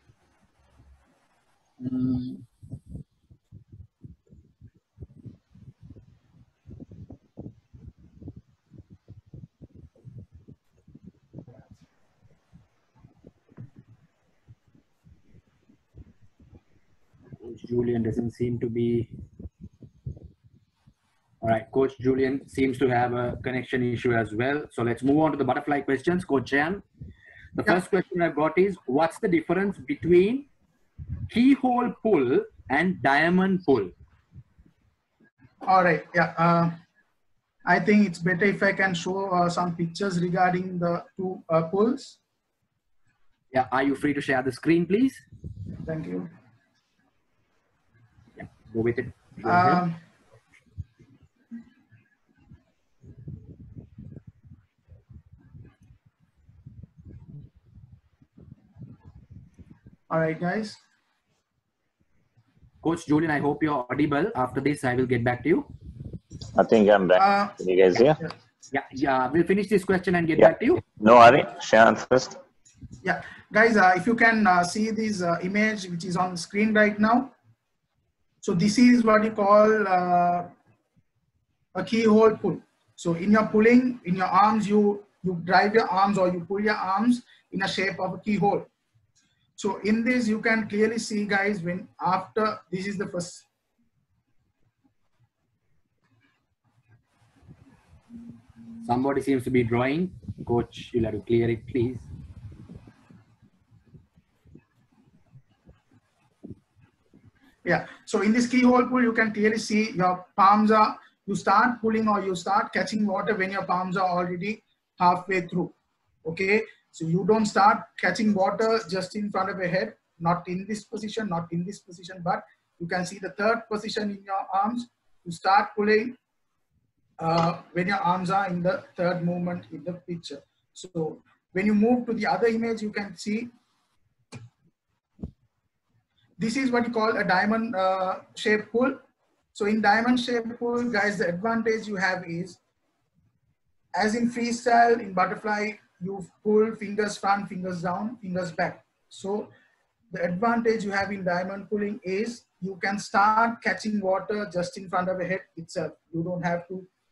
Mm. Julian doesn't seem to be. All right, Coach Julian seems to have a connection issue as well. So let's move on to the butterfly questions. Coach Jan, the yeah. first question I've got is, what's the difference between keyhole pull and diamond pull? All right, yeah. Uh, I think it's better if I can show uh, some pictures regarding the two uh, pulls. Yeah, are you free to share the screen, please? Thank you Yeah, go with it. Um, all right, guys. Coach Julian, I hope you're audible. After this, I will get back to you. I think I'm back. Uh, Can you guys hear? Yeah, yeah, yeah, we'll finish this question and get yeah. back to you. No hurry. Shehan first. Yeah, guys, uh, if you can uh, see this uh, image which is on the screen right now, so this is what you call uh, a keyhole pull. So in your pulling, in your arms, you, you drive your arms or you pull your arms in a shape of a keyhole. So in this, you can clearly see guys, when after, this is the first. Somebody seems to be drawing. Coach, you'll have to clear it, please. Yeah. So in this keyhole pull, you can clearly see your palms are, you start pulling or you start catching water when your palms are already halfway through. Okay. So you don't start catching water just in front of your head, not in this position, not in this position, but you can see the third position in your arms. You start pulling uh, when your arms are in the third movement in the picture. So when you move to the other image, you can see this is what you call a diamond uh, shape pull. So in diamond shape pull, guys, the advantage you have is, as in freestyle, in butterfly, you pull fingers front, fingers down, fingers back. So the advantage you have in diamond pulling is you can start catching water just in front of your head itself. You don't have to,